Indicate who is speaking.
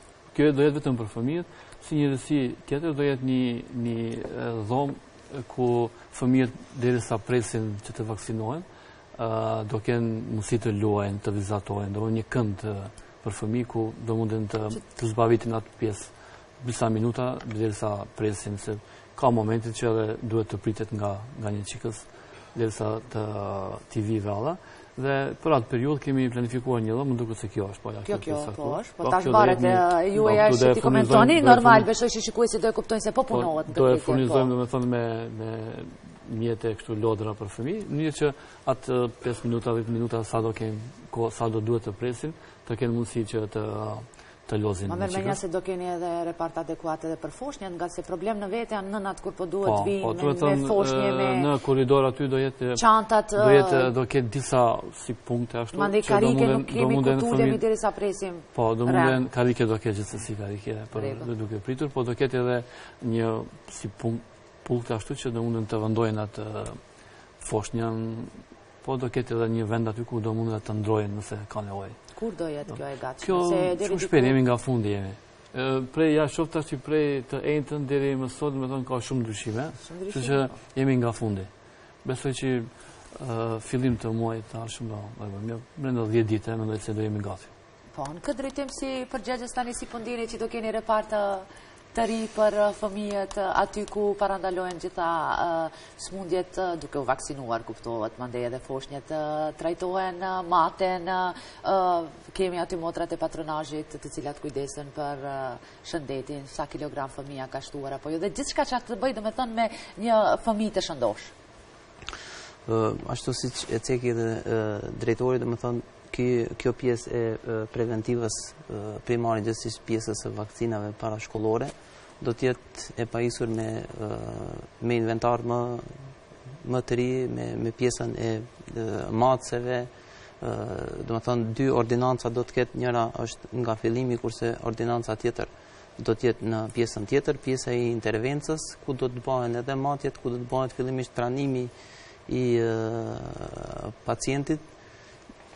Speaker 1: Kjo do jetë vetëm për fëmijët, si një risi tjetër do jetë një, një dhomë ku fëmijët derisa presin që të vaksinohen, do kenë mundësi të luajnë, të vizatojnë, do një kënd për fëmijë ku do mundin të, të zbaviten atë pjesë disa minuta, derisa presin se ka momente që edhe duhet të pritet nga nga një çikëz derisa të t'i vijë radha dhe për atë periudhë kemi planifikuar një dhomë, duket se kjo është po ja
Speaker 2: kjo kjo po është, po tash varet te ju e jashtë t'i komentoni, normal besoj se shikuesit do e kuptojnë se po, po punohet
Speaker 1: do e po. furnizojmë domethënë me me mjete kështu lodra për fëmijë, mirë që atë 5 minuta, 10 minuta sa do kemi, sa do duhet të presin, të kenë mundësi që të të lozin
Speaker 2: një çikëz. Ma merr mendja se do keni edhe repart adekuat edhe për foshnjën, nga se problem në vete janë nënat kur po duhet,
Speaker 1: po,
Speaker 2: të vijë,
Speaker 1: po,
Speaker 2: me foshnje me...
Speaker 1: Në korridor aty do jetë...
Speaker 2: Çantat...
Speaker 1: Do jetë, do ketë disa si punkte ashtu...
Speaker 2: Madje karrige nuk kemi ku të ulemi derisa presim...
Speaker 1: Po, do munden karrige do ketë gjithsesi karrige, për duke pritur, po do ketë edhe një si punkte ashtu që do munden të vendojnë atë foshnjën Po do ketë edhe një vend aty ku do munden të ndërrojnë nëse ka nevojë.
Speaker 2: Kur do jetë kjo e gatshme?
Speaker 1: Kjo shumë shpejt jemi nga fundi jemi. Prej, ja shoh tash që prej të enjtën deri më sot, domethënë ka shumë ndryshime, që që jemi nga fundi. Besoj që fillim të muajit të ardhshëm do, brenda 10 dite, mendoj se do jemi gati.
Speaker 2: Po, në këtë drejtim si përgjegjës tani si po ndiheni po që do keni repart të ri për uh, fëmijët uh, aty ku parandalohen gjitha uh, sëmundjet duke u vaksinuar, kuptohet, mandej edhe foshnjet trajtohen, maten, kemi aty motrat e patronazhit të cilat kujdesen për shëndetin, sa kilogram fëmija ka shtuar, apo jo, dhe gjithçka që ka të bëjë, domethënë me një fëmijë të shëndoshë.
Speaker 3: Ashtu siç e ceki dhe drejtori, domethënë, kjo pjesë e preventivës primari gjegjësisht pjesës së vakcinave parashkollore, do të jetë e pajisur me inventar më të ri, me pjesën e matësve, domethënë, dy ordinanca do të ketë njëra është nga fillimi, kurse ordinanca tjetër është do të jetë në pjesën tjetër, pjesa e intervencës, ku do të bëhen edhe matjet, ku do të bëhet fillimisht pranimi i pacientit,